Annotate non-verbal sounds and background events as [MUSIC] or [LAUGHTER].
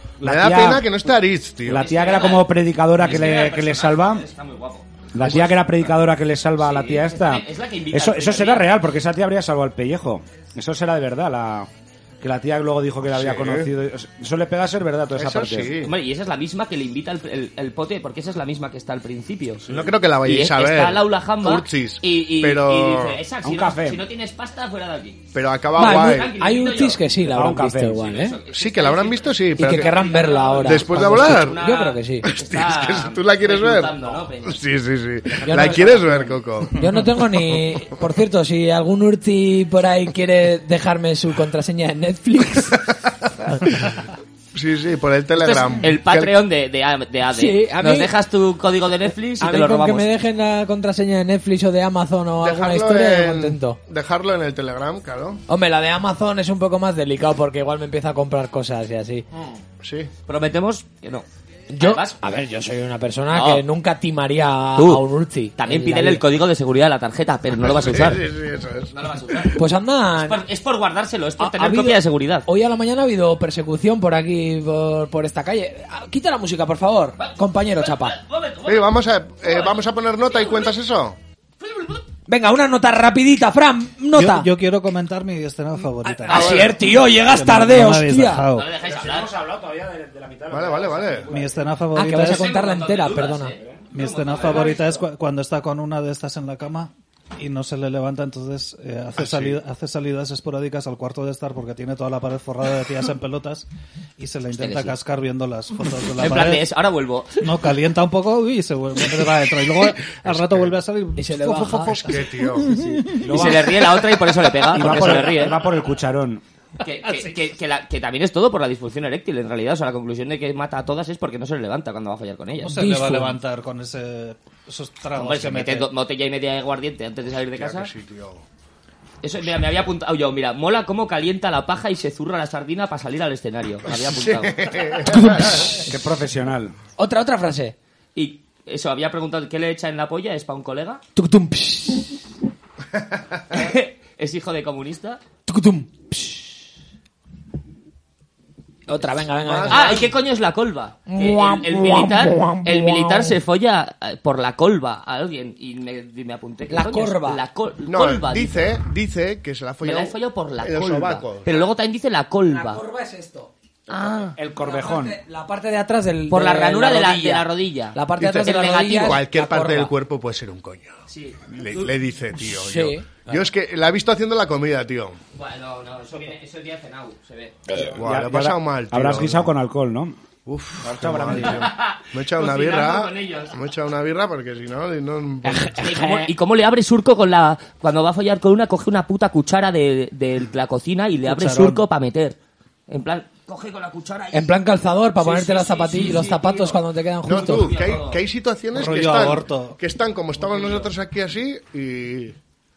la da tía- pena que no esté Aritz, tío. La tía que era como predicadora que le, que le salva. Está muy guapo. La tía que era predicadora que le salva a la Pues Sí, tía es esta. la- es la que invita eso al eso primer será día. real, porque esa tía habría salvado el pellejo. Eso será de verdad, la que la tía luego dijo que la había Sí. conocido. Eso le pega a ser verdad toda esa Eso parte. sí. Hombre, y esa es la misma que le invita el, el- el pote, porque esa es la misma que está al principio. No creo que la Y vayáis es- a ver. Está Laura Jamba Curtis, y, y- pero, y dice, esa, A si, un no, café. si no tienes pasta, fuera de aquí. pero acaba Va, hay- guay. hay un tis que sí, la Va, un habrán visto café, igual, ¿eh? Sí, que la habrán visto, sí. Y Pero que querrán verla ahora. Después de cuando hablar. escuchen. Yo creo que sí. Hostia, es Ah. que si tú la quieres ver. reclutando, ¿no, Peña? Sí, sí, sí. Yo La no- quieres ver, Coco. Yo no tengo ni... Por cierto, si algún Urti por ahí quiere dejarme su contraseña en Netflix... Sí, sí, por el Esto es Telegram. el Patreon de, de, A- de AD. Sí, a Nos mí- dejas tu código de Netflix y A te mí lo con que robamos. me dejen la contraseña de Netflix o de Amazon o alguna historia, yo contento. dejarlo [LAUGHS] en el Telegram, claro. Hombre, la de Amazon es un poco más delicado porque igual me empieza a comprar cosas y así. Mm, Sí. Prometemos que no. Yo, Además, a ver, yo soy una persona No. que nunca timaría a, Tú. a Urruti. También En la pídele el vida. código de seguridad de la tarjeta, pero no lo vas a usar. Sí, sí, sí, eso es. No lo vas a usar. Pues anda. Es por, es por guardárselo, es por ha- ha tener habido- copia de seguridad. Hoy a la mañana ha habido persecución por aquí, por, por esta calle. Ah, Quita la música, por favor, compañero Chapa. Oye, vamos a, eh, vamos a poner nota y cuentas eso. Venga, una nota rapidita, Fran, nota. Yo, yo quiero comentar mi escena favorita. Asier, tío, llegas Que no- tarde, no me habéis hostia. dejado. No le dejáis hablar. Vale, vale, vale. Mi escena Ah, que favorita vas a es, contarla Tengo un entera, montón de dudas, perdona. ¿eh? mi escena favorita es cu- cuando está con una de estas en la cama y no se le levanta, entonces eh, Ah, hace, salida- hace salidas esporádicas al cuarto de estar porque tiene toda la pared forrada de tías en pelotas y se le intenta que sí. cascar viendo las fotos de la En plan, pared. de es, ahora vuelvo. No, calienta un poco uy, y se vuelve va adentro. Y [LAUGHS] luego al rato vuelve a salir. Y se le Fu, fu, baja. fu, fu. Es que, tío. Y se le ríe la otra y por [LAUGHS] eso le pega, Y va porque por se el- le ríe. y va por el cucharón. [LAUGHS] Que, que, que- que la- que también es todo por la disfunción eréctil, en realidad. O sea, la conclusión de que mata a todas es porque no se le levanta cuando va a fallar con No ellas. se le va Disfo. a levantar con ese, esos tragos Hombre, se que mete mete. do- botella y media de aguardiente antes de salir de Claro casa. que sí, tío. Eso, mira, me había apuntado yo. Mira, mola cómo calienta la paja y se zurra la sardina para salir al escenario. Me había apuntado. [LAUGHS] Qué profesional. Otra, otra frase. Y eso, había preguntado qué le echa en la polla, es para un colega. Tucutum, psh, [LAUGHS] es hijo de comunista. tucutum, psh. Otra, venga, venga, venga. Ah, ¿y qué coño es la colva? Que El, el militar, el militar se folla eh, por la colva a alguien y me, y me apunté. ¿qué La coño es? corva. La col- No, colva. dice, dice que se la ha Me follado. la he follado por la en los colva. sobacos. Pero luego también dice la colva. es esto. Ah, El corvejón. La parte, la parte de atrás del. Por la ranura de la- de la rodilla. La parte de Dice, atrás de la el rodilla. negativo. es Cualquier la parte del corva. cuerpo puede ser un coño. sí. Le, le dice, tío. Sí, yo. Yo es que la he visto haciendo la comida, tío. Bueno, no, eso, viene, eso ya cenado, se ve. Eh, Buah, Eh, Ya- lo ya he pasado habrá- mal, tío. Habrás guisado con alcohol, ¿no? Uf, qué mal, tío. Me he echado una Cocinando birra. con ellos. Me he echado una birra porque si no. [LAUGHS] no- pues, ¿Y cómo, y cómo le abre surco con la. Cuando va a follar con una, coge una puta cuchara de, de la cocina y le abre Cucharón. surco para meter. En plan, coge con la cuchara y. En plan calzador, para ponerte sí, las sí, zapatillas, sí, los sí, tío. zapatos cuando te quedan No, justos. tú, que hay, que hay situaciones que Rollo están, aborto. que están como estamos nosotros aquí así y,